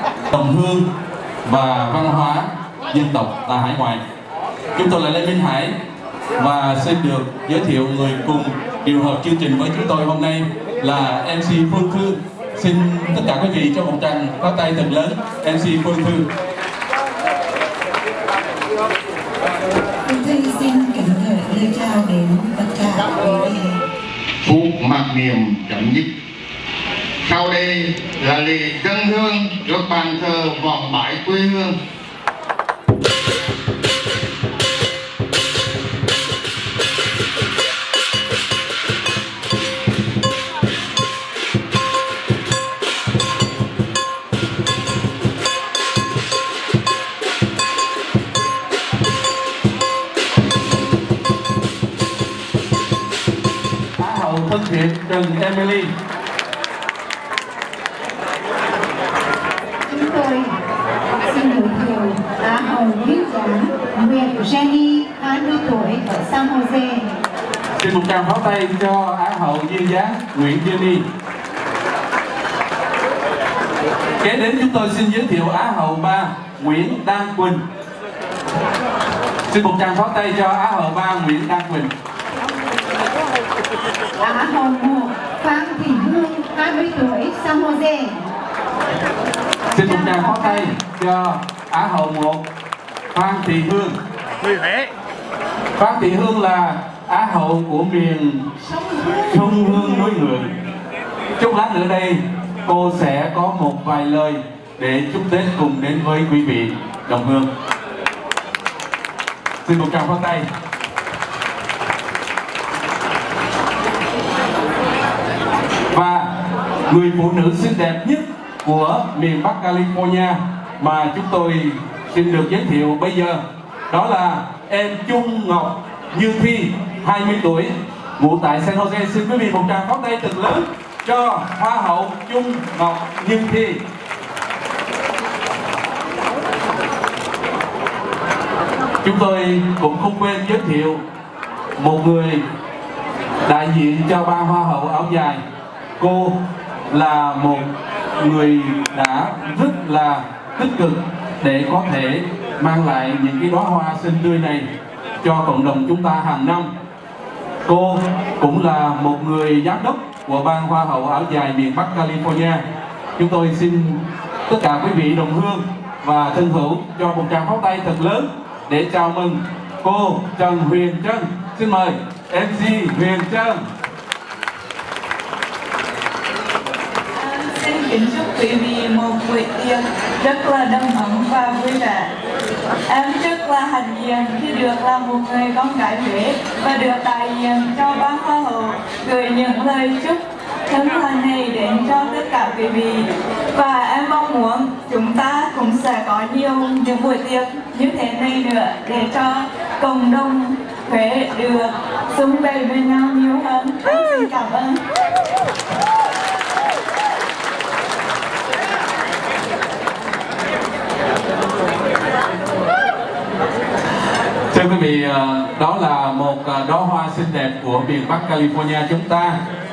đồng hương và văn hóa dân tộc tại hải ngoại. Chúng tôi là lê minh hải và xin được giới thiệu người cùng điều hợp chương trình với chúng tôi hôm nay là MC Phương Thư. Xin tất cả quý vị cho một tràng pháo tay thật lớn MC Phương Thư. Phương Thư xin kính gửi lời chào đến tất cả quý vị. Phút mặc niệm chấm dứt sau đây là lễ dân hương trước bàn thờ vòng bãi quê hương. Á hậu thân thiện Trần Emily chúng tôi xin giới thiệu Á hậu duyên dáng Nguyệt Jenny 20 tuổi ở San Jose. Xin một tràng pháo tay cho Á hậu duyên dáng Nguyễn Jenny kế đến chúng tôi xin giới thiệu Á hậu ba Nguyễn Đan Quỳnh. Xin một tràng pháo tay cho Á hậu ba Nguyễn Đan Quỳnh. Á hậu một Phan Thị Hương 20 tuổi San Jose. Xin một tràng pháo tay cho Á hậu một Phan Thị Hương. Người Huế Phan Thị Hương là Á hậu của miền Sông Hương núi người. Chút lát nữa đây cô sẽ có một vài lời để chúc Tết cùng đến với quý vị đồng hương. Xin một tràng pháo tay. Và người phụ nữ xinh đẹp nhất của miền Bắc California mà chúng tôi xin được giới thiệu bây giờ, đó là em Trung Ngọc Như Thi 20 tuổi, ngụ tại San Jose. Xin quý vị một tràng pháo tay thật lớn cho Hoa hậu Trung Ngọc Như Thi. Chúng tôi cũng không quên giới thiệu một người đại diện cho ba hoa hậu áo dài. Cô là một người đã rất là tích cực để có thể mang lại những cái đóa hoa xinh tươi này cho cộng đồng chúng ta hàng năm. Cô cũng là một người giám đốc của ban hoa hậu áo dài miền Bắc California. Chúng tôi xin tất cả quý vị đồng hương và thân hữu cho một tràng pháo tay thật lớn để chào mừng cô Trần Huyền Trân. Xin mời MC Huyền Trân Xin kính chúc quý vị một buổi tiệc rất là đầm ấm và vui vẻ. Em rất là hạnh diện khi được là một người con gái Huế và được đại diện cho ban hoa hậu gửi những lời chúc thân thân này đến cho tất cả quý vị. Và em mong muốn chúng ta cũng sẽ có nhiều những buổi tiệc như thế này nữa để cho cộng đồng Huế được xung vầy với nhau nhiều hơn. Em xin cảm ơn. Quý vị, ờ, đó là một ờ, đóa hoa xinh đẹp của miền Bắc California chúng ta.